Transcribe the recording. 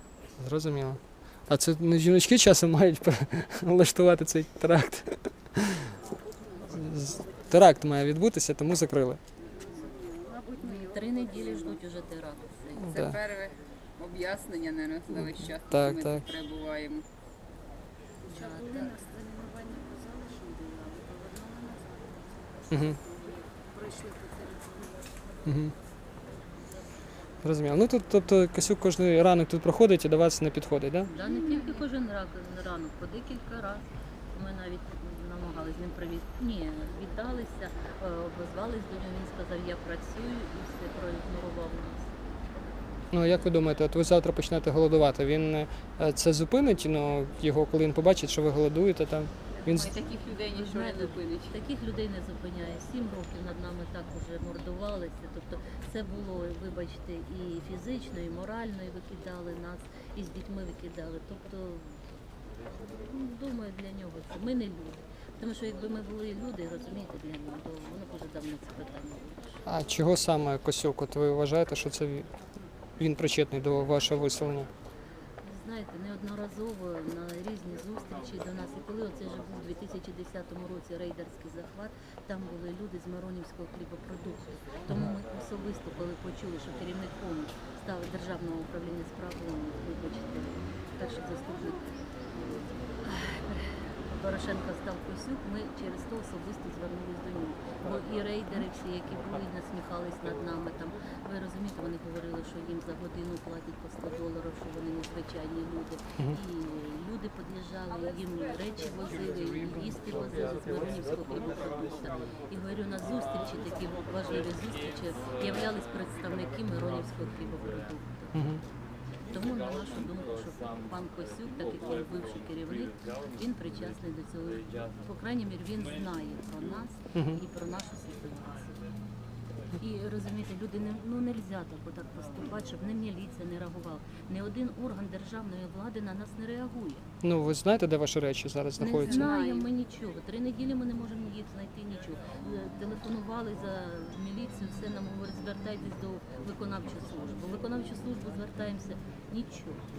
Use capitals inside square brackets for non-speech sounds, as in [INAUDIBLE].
Зрозуміло. А це не жіночки часом мають пр- [LAUGHS] влаштувати цей теракт. З- Теракт має відбутися, тому закрили. Мабуть, Три неділі ждуть уже теракт. Це Да. перше об'яснення, наверное, за весь час, Так, поки ми так. тут перебуваємо. Хоча були нас замінування казали, що були, але повернули назад. Угу. Пройшли по території. Угу. Зрозуміло. Ну тут, тобто, Косюк кожен ранок тут проходить і до вас не підходить, так? Да, не тільки кожен ра- ранок, по декілька разів. Ми навіть намагалися з ним привіт. Ні, віддалися, е, обозвались до нього. Він сказав, я працюю і все проігнорував нас. Ну, як ви думаєте, от ви завтра почнете голодувати, він е, це зупинить, ну, його, коли він побачить, що ви голодуєте там. Він Ми таких людей нічого не зупинить. Таких людей не зупиняє. Сім років над нами так уже мордувалися. Тобто це було, вибачте, і фізично, і морально, і викидали нас, і з дітьми викидали. Тобто, ну, думаю, для нього це ми не люди. Тому що якби ми були люди, розумієте, для нього, то воно б уже давно це питання. А чого саме Косюк? От ви вважаєте, що це він- причетний до вашого виселення? знаєте, неодноразово на різні зустрічі до нас. І коли оце вже був у 2010 році рейдерський захват, там були люди з Миронівського хлібопродукту. Тому ми особисто, коли почули, що керівником став державного управління справ, вибачте, перший заступник Порошенка став Косюк, ми через то особисто звернулись до нього. Бо і рейдери всі, які були, насміхались над нами. Там ви розумієте, вони говорили, що їм за годину платять по 100 доларів, що вони незвичайні люди. І люди під'їжджали, їм речі возили, і їсти возили з Миронівського хлібопродукту. І говорю, на зустрічі, такі важливі зустрічі, являлись представники Миронівського хлібопродукту. Угу. Тому, на нашу думку, що пан Косюк, так як він бивший керівник, він причасний до цього. По крайній мірі, він знає про нас і про нашу. І розумієте, люди не ну нельзя так отак поступати, щоб не міліція не реагувала. Ні один орган державної влади на нас не реагує. Ну, ви знаєте, де ваші речі зараз Не знаходяться? знаємо ми нічого. Три неділі ми не можемо їх знайти нічого. Е, Телефонували за міліцію, все нам говорять, звертайтесь до виконавчої служби. В виконавчу службу звертаємося нічого.